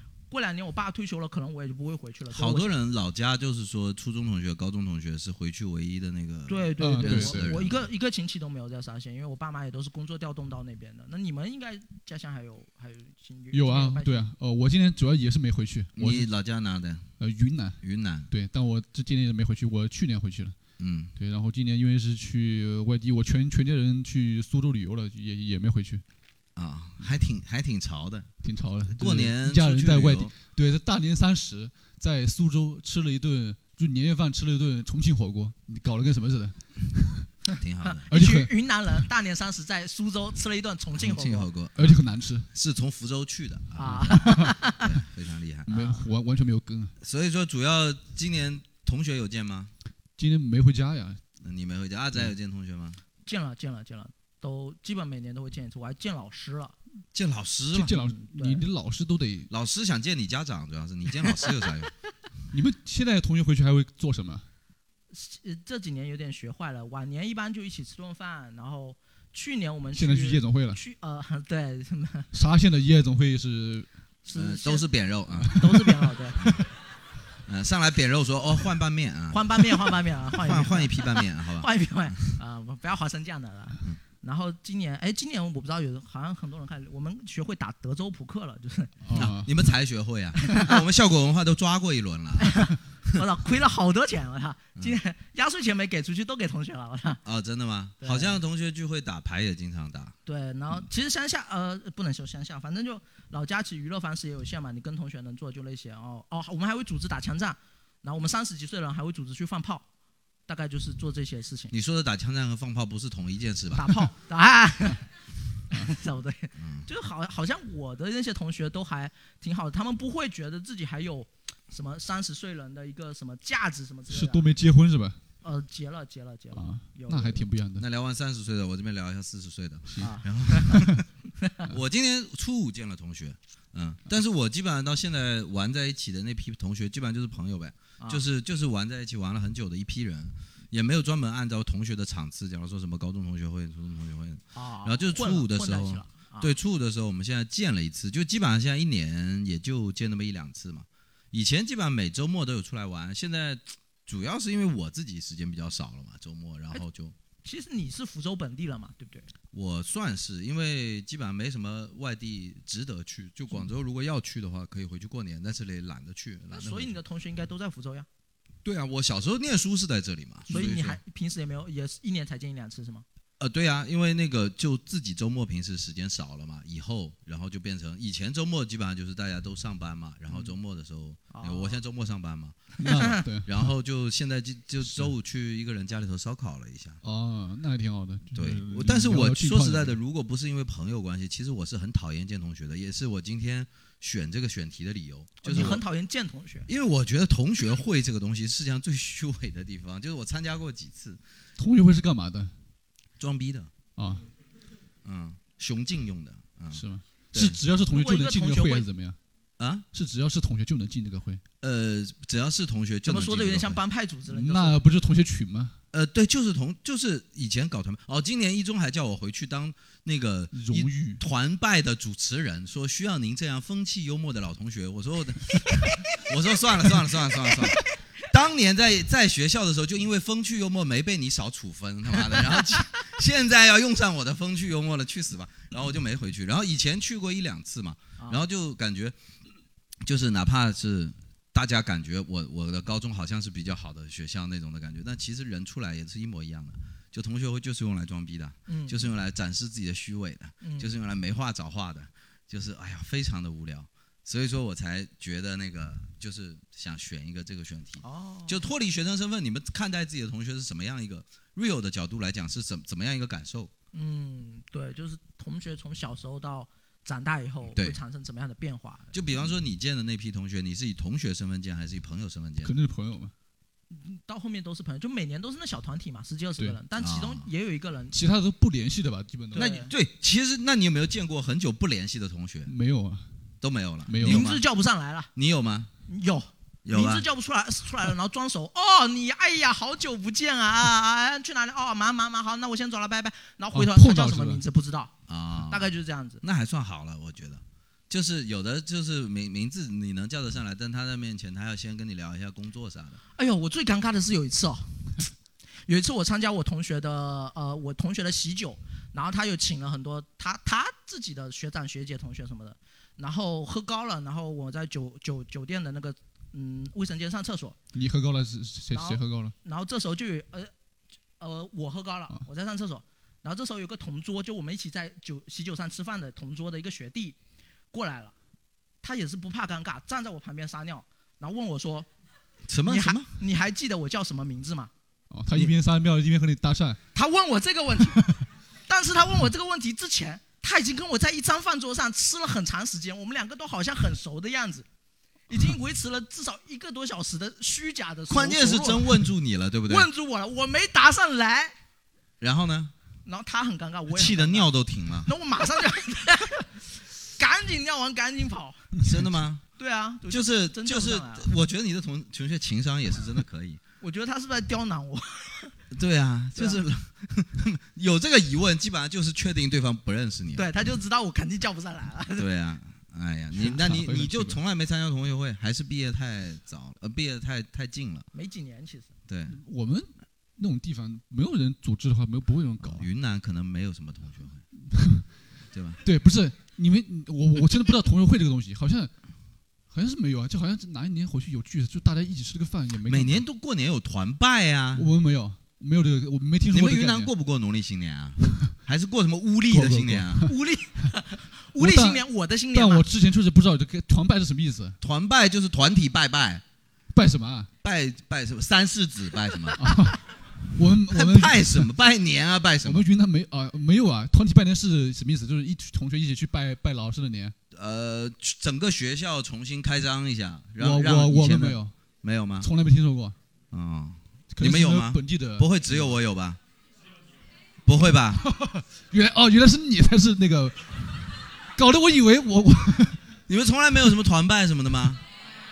过两年我爸退休了，可能我也就不会回去了。所以好我多人老家就是说，初中同学、高中同学是回去唯一的那个。对对嗯对，对我是的我一个一个亲戚都没有在沙县，因为我爸妈也都是工作调动到那边的。那你们应该家乡还有还有亲戚有啊，对，啊，呃，我今年主要也是没回去，我你老家哪的？呃云南，云南。对，但我这今年也没回去，我去年回去了，嗯，对，然后今年因为是去呃外地，我全全家人去苏州旅游了，也也没回去，啊、还挺还挺潮的。挺潮的。过年一家出人去在旅外游地，对，在大年三十在苏州吃了一顿，就年夜饭吃了一顿重庆火锅，你搞得跟什么似的？挺 好的。而一且群很云南人大年三十在苏州吃了一顿重庆火重庆火锅锅而且很难吃，是从福州去的啊，啊，对非常厉害。没完完全没有跟啊。所以说，主要今年同学有见吗？嗯今年没回家呀，嗯你没回家，阿仔有见同学吗？见了见了见了，都基本每年都会见一次，我还见老师了。见老师见了。见老师，对你你老师都得，老师想见你家长，主要是你见老师有啥用？ 你们现在同学回去还会做什么？呃，这几年有点学坏了，晚年一般就一起吃顿饭，然后去年我们现在去夜总会了，去呃对， 沙县的夜总会是呃嗯是，都是 扁肉啊，都是变老对， 嗯，上来扁肉说哦，换拌面啊， 换拌面换拌面啊，换一换遍换一批拌面，好吧？ 嗯换一批换啊、不不要划成这样的了。然后今年，哎，今年我不知道有，好像很多人开始，我们学会打德州扑克了，就是啊，你们才学会啊！ 我们效果文化都抓过一轮了 我操，亏了好多钱，我操，嗯今年压岁钱没给出去，都给同学了，我操。啊、真的吗？对好像同学聚会打牌也经常打，对，然嗯后其实乡下，呃，不能说乡下，反正就老家其实娱乐方式也有限嘛，你跟同学能做就那些哦哦，我们还会组织打枪战，然后我们三十几岁的人还会组织去放炮，大概就是做这些事情，你说的打枪战和放炮不是同一件事吧？打炮 啊，对不对？嗯就是好，好像我的那些同学都还挺好的，他们不会觉得自己还有什么三十岁人的一个什么价值什么之类的。是都没结婚是吧？呃，结了，结了，结了，啊，有那还挺不一样的。那聊完三十岁的，我这边聊一下四十岁的。啊， 我今年初五见了同学，嗯，但是我基本上到现在玩在一起的那批同学，基本上就是朋友呗，啊就是就是玩在一起玩了很久的一批人，也没有专门按照同学的场次，假如说什么高中同学会、初中同学会，啊，然后就是初混了五的混时在候一起了啊对，初五的时候我们现在见了一次，就基本上现在一年也就见那么一两次嘛。以前基本上每周末都有出来玩，现在主要是因为我自己时间比较少了嘛，周末，然后就其实你是福州本地人嘛，对不对？我算是因为基本上没什么外地值得去，就广州如果要去的话，可以回去过年，但是也懒得去，懒得回去。所以你的同学应该都在福州呀。对啊，我小时候念书是在这里嘛，所以你说还平时也没有，也是一年才见一两次是吗？呃，对啊，因为那个就自己周末平时时间少了嘛，以后然后就变成以前周末基本上就是大家都上班嘛，然后周末的时候，哦呃我现在周末上班嘛，嗯 那对，然后就现在就就周五去一个人家里头烧烤了一下。哦，那还挺好的。就对是，我但是聊聊我近说况实在就的，行，如果不是因为朋友关系，其实我是很讨厌见同学的，也是我今天选这个选题的理由，就是你我很讨厌见同学，因为我觉得同学会这个东西是世界上最虚伪的地方，就是我参加过几次同学会是干嘛的装逼的，啊？嗯，雄竞用的，嗯是吗？对是只要是同学就能进这如果一个同学个会会还是怎么样？啊，是只要是同学就能进这个会？呃，只要是同学就怎么能说的进有点这个像会帮派组织了？你就说那不是同学群吗？呃，对，就是同就是以前搞团哦，今年一中还叫我回去当那个荣一誉团拜的主持人，说需要您这样风趣幽默的老同学。我说 我的，我说算了算了算了算了算了。当年在在学校的时候，就因为风趣幽默没被你少处分，他妈的！然后现现在要用上我的风趣幽默了，去死吧！然后我就没回去。然后以前去过一两次嘛，然后就感觉，就是哪怕是大家感觉我我的高中好像是比较好的学校那种的感觉，但其实人出来也是一模一样的。就同学会就是用来装逼的，嗯，就是用来展示自己的虚伪的，嗯就是用来没话找话的，就是哎呀，非常的无聊。所以说我才觉得那个就是想选一个这个选题，哦，就脱离学生身份，你们看待自己的同学是什么样一个 real 的角度来讲是怎怎么样一个感受？嗯，对，就是同学从小时候到长大以后对会产生怎么样的变化？就比方说你见的那批同学，你是以同学身份见还是以朋友身份见肯？定是朋友嘛。到后面都是朋友，就每年都是那小团体嘛，十几二十个对人，但其中啊也有一个人，其他的都不联系的吧，基本都那你对，其实那你有没有见过很久不联系的同学没有啊，都没有了？没有你有名吗字？叫不上来了，你有吗？有。有啊名吧字？叫不出来，出来了，然后装熟。哦，你哎呀，好久不见啊啊啊！去哪里？哦，忙忙忙，好，那我先走了，拜拜。然后回头、哦他碰叫到什么是吧名字不知道，啊，大概就是这样子。那还算好了，我觉得。就是有的就是名名字你能叫得上来，但他在面前他要先跟你聊一下工作啥的。哎呦，我最尴尬的是有一次哦， 有一次我参加我同学的呃我同学的喜酒，然后他又请了很多他他自己的学长学姐同学什么的，然后喝高了，然后我在酒酒酒店的那个嗯卫生间上厕所，你喝高了是谁然后谁喝高了？然后这时候就有呃呃我喝高了啊，我在上厕所，然后这时候有个同桌，就我们一起在酒喜酒上吃饭的同桌的一个学弟过来了，他也是不怕尴尬，站在我旁边撒尿，然后问我说什么你什还么？你还记得我叫什么名字吗？哦，他一边撒尿一边和你搭讪，他问我这个问题， 但是他问我这个问题之前，他已经跟我在一张饭桌上吃了很长时间，我们两个都好像很熟的样子，已经维持了至少一个多小时的虚假的熟，关键是熟真问住你了，对不对？络问住我了，我没答上来，然后呢，然后他很尴尬，我也很气得尴尬，尿都停了，那我马上 就赶紧尿完赶紧跑，真的吗？对啊，我就就是真就正是上来了，我觉得你的同同学情商也是真的可以。啊我觉得他是不是在刁难我？对啊，对就啊是 有这个疑问，基本上就是确定对方不认识你。啊对，他就知道我肯定叫不上来了。对啊，哎呀，你那你会很你就奇怪从来没参加同学会，还是毕业太早了，呃，毕业太太近了。没几年其实，对，我们那种地方没有人组织的话，没有不会有人搞啊。云南可能没有什么同学会， 对吧？对，不是你们，我我真的不知道同学会这个东西，好像好像是没有啊，就好像是哪一年回去有聚，就大家一起吃了个饭也没。每年都过年有团拜啊。我们没有，没有这个，我们没听说你过们这个概念。云南过不过农历新年啊？ 还是过什么乌历 的新 年啊？无力无力我但新年，我的新年但嘛我之前确实不知道这个团拜是什么意思，团拜就是团体拜拜，拜什么啊？哦拜拜什么三世子拜 什么，我们我还们拜 什么拜年啊拜什我么们？云南没啊、没有啊，团体拜年是什么意思？就是一群同学一起去拜拜老师的年。呃，整个学校重新开张一下，然我后让我以我前们的没有，没有吗？从来没听说过。嗯，可你能们是有因为吗本地的不会只有我有吧？不会吧？ 原来哦，原来是你才是那个，搞得我以为我我 你们从来没有什么团拜什么的吗？